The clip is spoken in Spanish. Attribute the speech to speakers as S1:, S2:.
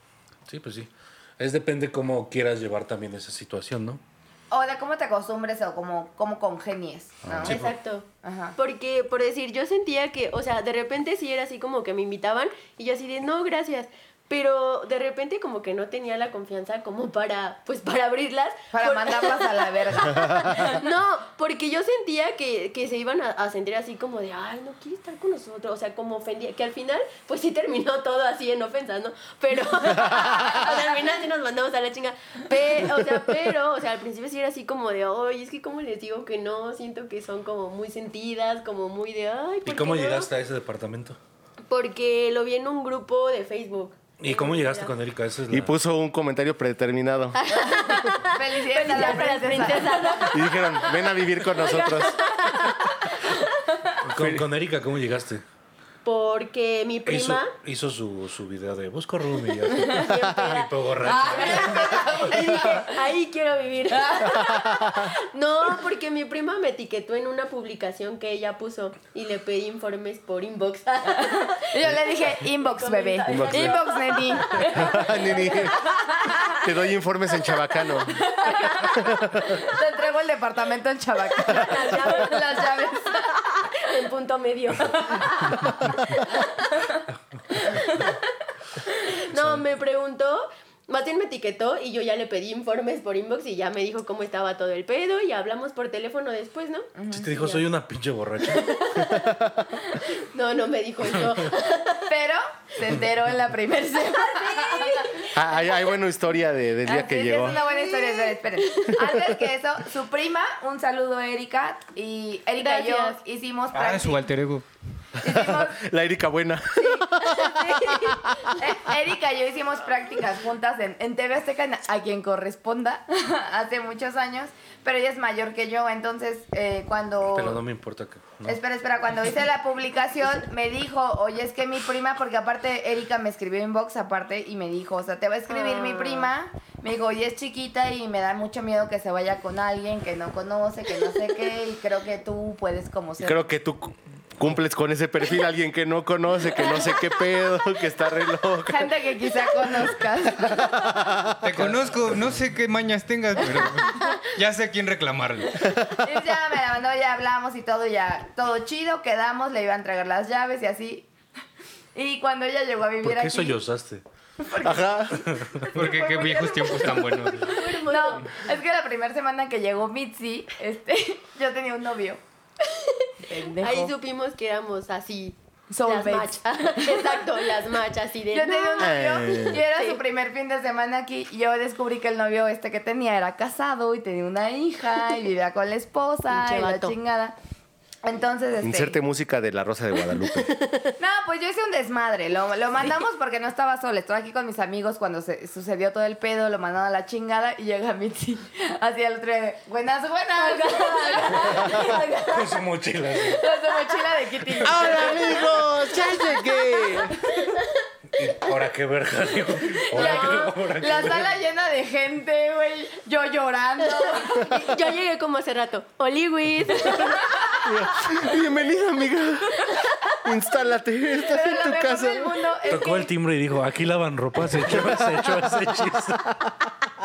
S1: Sí, pues sí. Es depende cómo quieras llevar también esa situación, ¿no?
S2: O de cómo te acostumbres o cómo, cómo congenies, ¿no?
S3: Ah,
S4: Exacto.
S2: Ajá.
S4: Porque, por decir, yo sentía que, o sea, de repente sí era así como que me invitaban y yo así de, no, gracias. Pero de repente como que no tenía la confianza como para, pues, para abrirlas.
S2: Para
S4: Por-
S2: mandarlas a la verga.
S4: No, porque yo sentía que, que se iban a, a sentir así como de, ay, no quiere estar con nosotros. O sea, como ofendía. Que al final, pues sí terminó todo así en ofensas, ¿no? Pero, o sea, al final sí nos mandamos a la chinga. Pero, o sea, pero, o sea, al principio sí era así como de, ay, es que como les digo que no, siento que son como muy sentidas, como muy de, ay,
S1: ¿Y
S4: ¿por
S1: cómo
S4: qué no?".
S1: llegaste a ese departamento?
S4: Porque lo vi en un grupo de Facebook.
S1: ¿Y cómo llegaste con Erika? Esa es
S3: Y
S1: la-
S3: puso un comentario predeterminado.
S2: Felicidades a la
S4: Felicidades a la
S2: princesa.
S3: Y dijeron, ven a vivir con nosotros.
S1: con, con Erika, ¿cómo llegaste?
S4: Porque mi
S1: Hizo,
S4: prima.
S1: hizo su, su video de busco room y ya.
S4: bien peda.
S1: Tipo borracho.
S4: Y dije, ahí quiero vivir. No, porque mi prima me etiquetó en una publicación que ella puso y le pedí informes por inbox.
S2: Y Yo le dije, inbox, bebé.
S3: Inbox,
S2: Inbox,
S3: bebé.
S2: neni.
S3: Nini, te doy informes en chabacano.
S2: Te entrego el departamento en Chabacán.
S4: Las llaves,
S2: Las llaves.
S4: en punto medio. No, me preguntó, más bien me etiquetó y yo ya le pedí informes por inbox y ya me dijo cómo estaba todo el pedo y hablamos por teléfono después, ¿no?
S1: Sí te dijo, soy una pinche borracha.
S4: No, no me dijo eso.
S2: Pero se enteró en la primera semana.
S3: Ah, hay, hay buena historia de- del día
S2: Así
S3: que
S2: es,
S3: llegó.
S2: Ah, Es una buena historia, esperen, esperen. Antes que eso, su prima, un saludo Erika. Y Erika y yo
S4: Gracias.
S2: hicimos
S5: Ah,
S2: práctica.
S5: su alter ego.
S2: hicimos-
S3: La Erika buena.
S2: Eh, Erika y yo hicimos prácticas juntas en, en TV Azteca, en a quien corresponda, hace muchos años. Pero ella es mayor que yo, entonces eh, cuando...
S1: Pero no me importa que. no.
S2: Espera, espera, cuando hice la publicación me dijo, oye, es que mi prima, porque aparte Erika me escribió inbox aparte y me dijo, o sea, te va a escribir mi prima. Me dijo, oye, es chiquita y me da mucho miedo que se vaya con alguien que no conoce, que no sé qué, y creo que tú puedes como ser.
S3: Creo que tú cu- cumples con ese perfil. Alguien que no conoce, que no sé qué pedo, que está re loca.
S2: Gente que quizá conozcas.
S5: Te conozco, no sé qué mañas tengas, pero ya sé a quién reclamarle.
S2: Y ya me la mandó, ya hablamos y todo, ya todo chido, quedamos, le iba a entregar las llaves y así. Y cuando ella llegó a vivir
S1: ¿Por
S2: aquí...
S1: qué sollozaste?
S3: Ajá.
S5: Porque qué viejos tiempos tan buenos.
S2: No, es que la primera semana que llegó Mitzi, este, yo tenía un novio. Pendejo.
S4: Ahí supimos que éramos así.
S2: Soulmates.
S4: Las match. Exacto, las match así de.
S2: Yo tenía un novio
S3: Eh.
S2: y era
S4: Sí.
S2: su primer fin de semana aquí. Y yo descubrí que el novio este que tenía era casado y tenía una hija y vivía con la esposa
S4: Pinche
S2: y la
S4: vato.
S2: chingada. Entonces, este,
S3: Inserte música de La Rosa de Guadalupe.
S2: No, pues yo hice un desmadre. Lo, lo mandamos porque no estaba sola. Estaba aquí con mis amigos cuando se, sucedió todo el pedo. Lo mandaron a la chingada y llega Mitzi así al otro día. de, Buenas, buenas.
S1: Con su mochila. así.
S2: Con su mochila de Kitty.
S3: ¡Hola, amigos! ¡Ya llegué!
S1: Ahora qué verga, digo. Ahora qué-
S2: La,
S1: ahora qué
S2: la
S1: verga.
S2: sala llena de gente, güey. Yo llorando.
S4: Y Yo llegué como hace rato. Oliwis.
S3: Bienvenida, amiga. Instálate. Estás
S2: Pero lo
S3: en tu
S2: mejor
S3: casa.
S2: del mundo es
S1: Tocó
S2: que-
S4: este,
S1: el timbre y dijo, aquí lavan ropa, se echó, se echó, se echó.